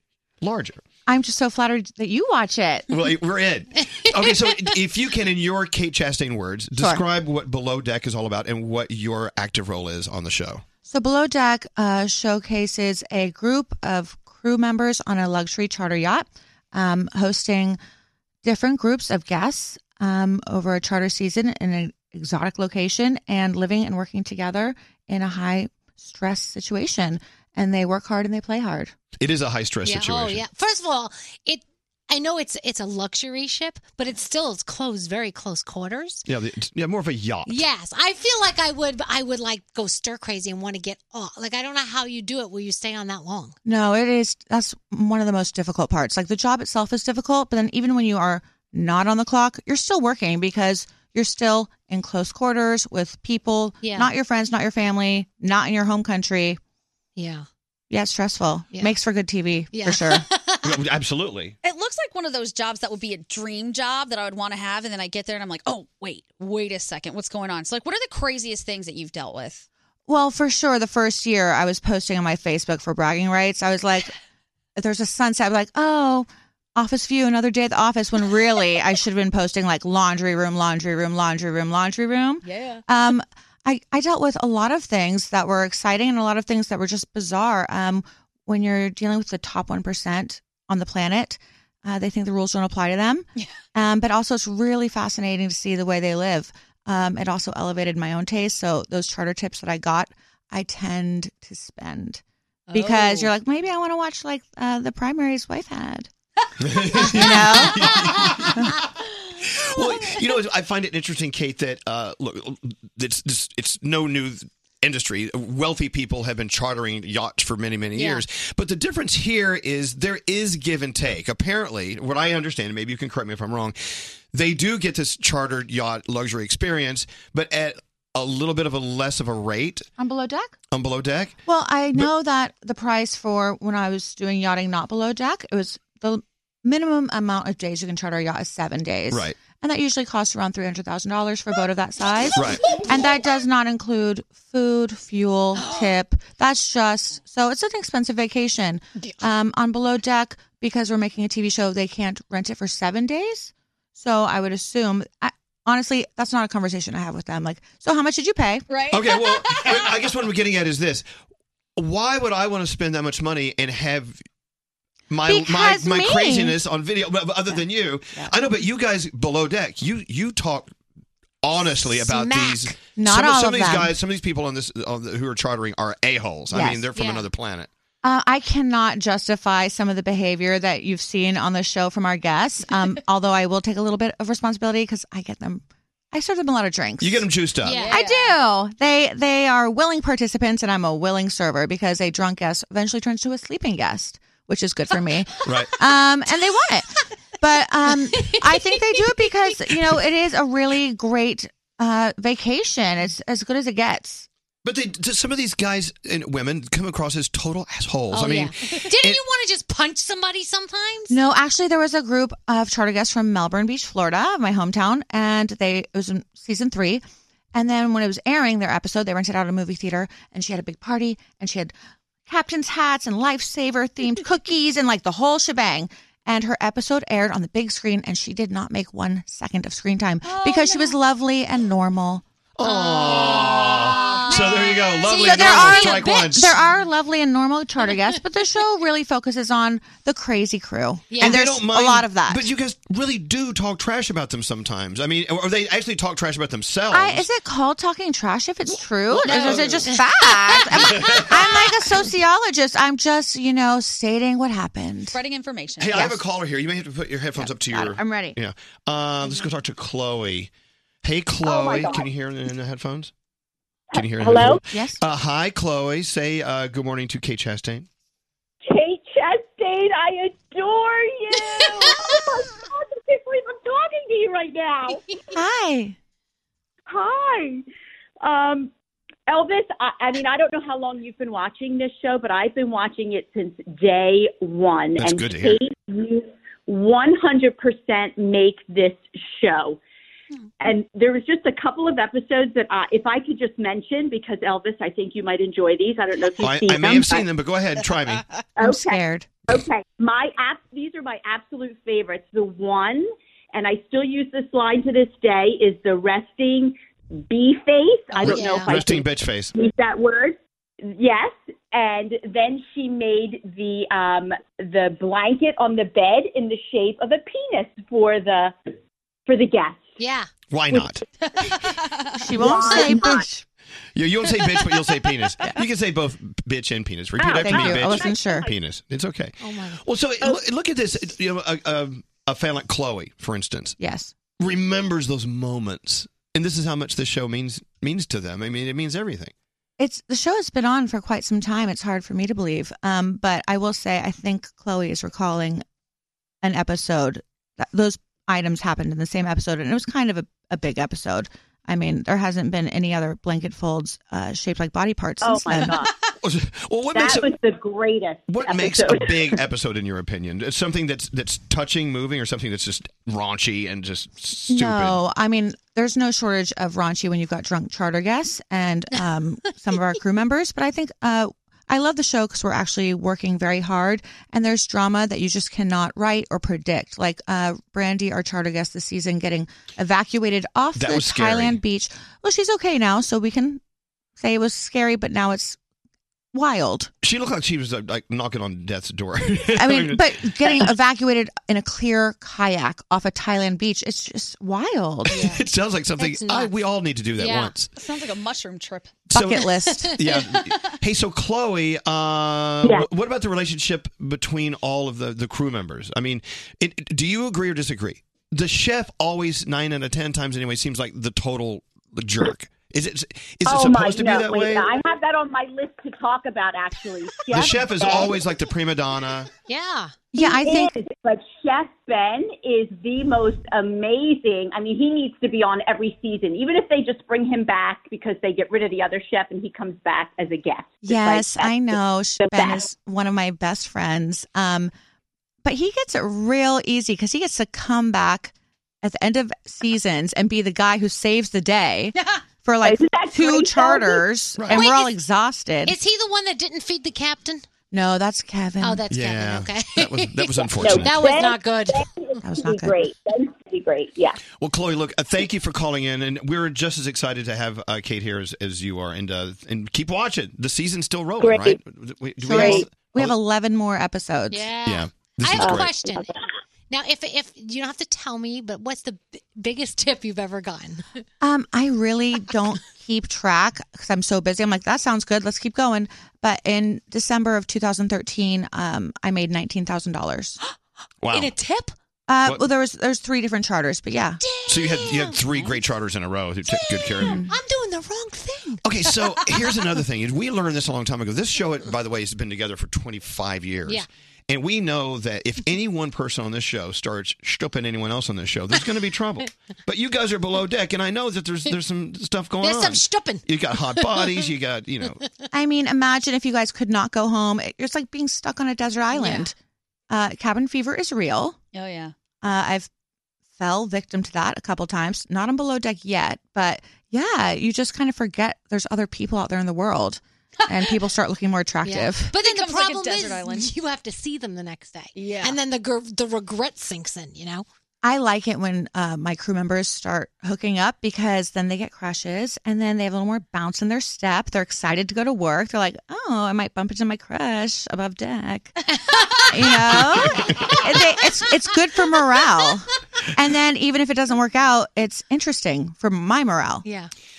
larger. I'm just so flattered that you watch it. Well, it- we're in. Okay, so if you can, in your Kate Chastain words, describe what Below Deck is all about and what your active role is on the show. So Below Deck uh, showcases a group of crew members on a luxury charter yacht, um, hosting different groups of guests um, over a charter season in an exotic location and living and working together in a high stress situation. And they work hard and they play hard. It is a high stress Yeah, oh, situation. yeah. Yeah. First of all, it. I know it's it's a luxury ship, but it's still it's close, very close quarters. Yeah, the, it's- yeah, more of a yacht. Yes, I feel like I would. I would like go stir crazy and want to get off. Like I don't know how you do it where you stay on that long. No, it is. That's one of the most difficult parts. Like the job itself is difficult, but then even when you are not on the clock, you're still working because you're still in close quarters with people, Yeah. not your friends, not your family, not in your home country. Yeah. Yeah, it's stressful. Yeah. Makes for good TV Yeah. for sure. Yeah, Absolutely. It looks like one of those jobs that would be a dream job that I would want to have, and then I get there and I'm like, oh wait, wait a second, what's going on? So like, what are the craziest things that you've dealt with? well, for sure, the first year I was posting on my Facebook for bragging rights. I was like, if there's a sunset, I'm like, oh, office view, another day at the office. When really, I should have been posting like laundry room, laundry room, laundry room, laundry room. Yeah. Um, I, I dealt with a lot of things that were exciting and a lot of things that were just bizarre. Um, when you're dealing with the top 1% on the planet, Uh, they think the rules don't apply to them. Um, but also, it's really fascinating to see the way they live. Um, it also elevated my own taste. So, those charter tips that I got, I tend to spend because Oh. you're like, maybe I want to watch like uh, the primary's wife had. you know? well, you know, I find it interesting, Kate, that uh, look, it's, it's it's no new industry. Wealthy people have been chartering yachts for many, many Yeah. years. But the difference here is there is give and take. Apparently, what I understand, and maybe you can correct me if I'm wrong, they do get this chartered yacht luxury experience, but at a little bit of a less of a rate On below deck? on below deck. Well, I know that the price for when I was doing yachting not below deck, it was the minimum amount of days you can charter a yacht is seven days. Right. And that usually costs around three hundred thousand dollars for a boat of that size. Right. And that does not include food, fuel, tip. That's just so it's an expensive vacation. Um, on below deck, because we're making a TV show, they can't rent it for seven days. So I would assume I, honestly, that's not a conversation I have with them. Like, so how much did you pay? Right. Okay, well, I I guess what I'm getting at is this: Why would I want to spend that much money and have my my, Because my me. craziness on video? but Other than you, I know, but you guys below deck, you you talk honestly about Smack. these. Not some, all some of of these them. guys, some of these people on this on the, who are chartering are a holes. I Yes. mean, they're from Yeah. another planet. Uh, I cannot justify some of the behavior that you've seen on the show from our guests. Um, although I will take a little bit of responsibility because I get them, I serve them a lot of drinks. You get them juiced up. I do. They they are willing participants, and I'm a willing server because a drunk guest eventually turns to a sleeping guest, which is good for me. Right. Um, and they want it. But um, I think they do it because you know it is a really great uh, vacation. It's as good as it gets. But they, t- some of these guys and women come across as total assholes. Oh, I mean, Didn't you want to just punch somebody sometimes? No, actually, there was a group of charter guests from Melbourne Beach, Florida, my hometown, and they it was in season three. And then when it was airing their episode, they rented out a movie theater, and she had a big party, and she had captain's hats and lifesaver themed cookies and like the whole shebang. And her episode aired on the big screen, and she did not make one second of screen time because she was lovely and normal. Aw. so there you go. Lovely, So there normal, are strike one. there are lovely and normal charter guests, but the show really focuses on the crazy crew, and they there's don't mind- a lot of that. But you guys really do talk trash about them sometimes. I mean, or they actually talk trash about themselves. I, is it called talking trash if it's true? no. Or is it just fact? I'm, I'm like a sociologist. I'm just, you know, stating what happened. Spreading information. hey, I have a caller here. You may have to put your headphones up to got your. it. I'm ready. Yeah. Um, let's go talk to Chloe. Hey, Oh, Chloe. my God. can you hear in the- in the headphones? Can you hear? in the Hello? headphones? Yes. Uh, hi, Chloe. Say uh, good morning to Kate Chastain. Kate Chastain, I adore you. oh my God, I can't believe I'm talking to you right now. Hi. Hi. Um, Elvis, I, I mean, I don't know how long you've been watching this show, but I've been watching it since day one. That's and good to hear. Kate, you 100% make this show. And there was just a couple of episodes that, I, if I could just mention, because Elvis, I think you might enjoy these. I don't know if you've Oh, I, seen I them. may have but- seen them, but go ahead, try me. I'm scared. Okay. My app these are my absolute favorites. The one, and I still use this line to this day, is the resting bee face. I don't know if I Resting bitch face. can use that word. Yes. And then she made the um the blanket on the bed in the shape of a penis for the for the guest. Yeah. Why not? She won't say bitch. You, you won't say bitch, but you'll say penis. You can say both bitch and penis. Repeat Oh, after thank me, you. I bitch. wasn't sure. Oh, Penis. It's okay. Well, so it- look, look at this. It- You know, a, a, a fan like Chloe, for instance. Yes. Remembers those moments, and this is how much this show means means to them. I mean, it means everything. It's the show has been on for quite some time. It's hard for me to believe. Um, but I will say I think Chloe is recalling an episode. That, those items happened in the same episode, and it was kind of a, a big episode. I mean, there hasn't been any other blanket folds uh, shaped like body parts Oh since my then. god. well, what that makes a- was the greatest. What makes a big episode, in your opinion? It's something that's that's touching, moving, or something that's just raunchy and just stupid. No, I mean, there's no shortage of raunchy when you've got drunk charter guests and um, some of our crew members. But I think uh, I love the show because we're actually working very hard, and there's drama that you just cannot write or predict. Like uh, Brandy, our charter guest this season, getting evacuated off That the was scary. Thailand beach. Well, she's okay now, so we can say it was scary, but now it's wild. She looked like she was uh, like knocking on death's door. I mean, but getting evacuated in a clear kayak off a Thailand beach, it's just wild. it sounds like something That's I, nuts. we all need to do that once. Sounds like a mushroom trip. So- yeah. Hey, so Chloe, uh, wh- what about the relationship between all of the, the crew members? I mean, it, it- do you agree or disagree? The chef always nine out of ten times anyway seems like the total jerk. Is it is it oh supposed my, to be no, that wait, way? I have that on my list to talk about actually. the chef is Ben- always like the prima donna. Yeah. Yeah, I think. But Chef Ben is the most amazing. I mean, he needs to be on every season, even if they just bring him back because they get rid of the other chef and he comes back as a guest. It's like, Yes, I know. Ben is one of my best friends. Um, but he gets it real easy because he gets to come back at the end of seasons and be the guy who saves the day for like Isn't that two great, charters, Right. and Wait, we're all is- exhausted. Is he the one that didn't feed the captain? no, that's Kevin. Oh, that's Yeah, Kevin, okay. that was- that was unfortunate. That was not good. That was not good. Great. Ben's pretty great. Yeah. Well, Chloe, look, uh, thank you for calling in, and we're just as excited to have uh, Kate here as, as you are, and uh, and keep watching. The season's still rolling, Great. right? Do we- do we have- Great. We have 11 more episodes. Yeah. yeah, this I is have a great. question. Now, if if you don't have to tell me, but what's the b- biggest tip you've ever gotten? Um, I really don't keep track because I'm so busy. I'm like, that sounds good. Let's keep going. But in December of 2013, um, I made nineteen thousand dollars. Wow. In a tip? Uh, What? well, there was there's three different charters, but yeah. So you had you had three great charters in a row who took good care of Hmm. you. I'm doing the wrong thing. Okay, so here's another thing. We learned this a long time ago. This show, by the way, has been together for 25 years. Yeah. And we know that if any one person on this show starts stooping anyone else on this show, there's going to be trouble. But you guys are below deck, and I know that there's there's some stuff going There's on. some stooping. You got hot bodies. You got you know. I mean, imagine if you guys could not go home. It- It's like being stuck on a desert island. Uh, cabin fever is real. Oh yeah. Uh, I've fell victim to that a couple times. Not on below deck yet, but yeah, you just kind of forget there's other people out there in the world, and people start looking more attractive. But then the Becomes like a problem desert is island. you have to see them the next day. Yeah. And then the gr- the regret sinks in, you know? I like it when uh, my crew members start hooking up because then they get crushes and then they have a little more bounce in their step. They're excited to go to work. They're like, oh, I might bump into my crush above deck. you know? And they- it's, it's good for morale. And then even if it doesn't work out, it's interesting for my morale. Yeah.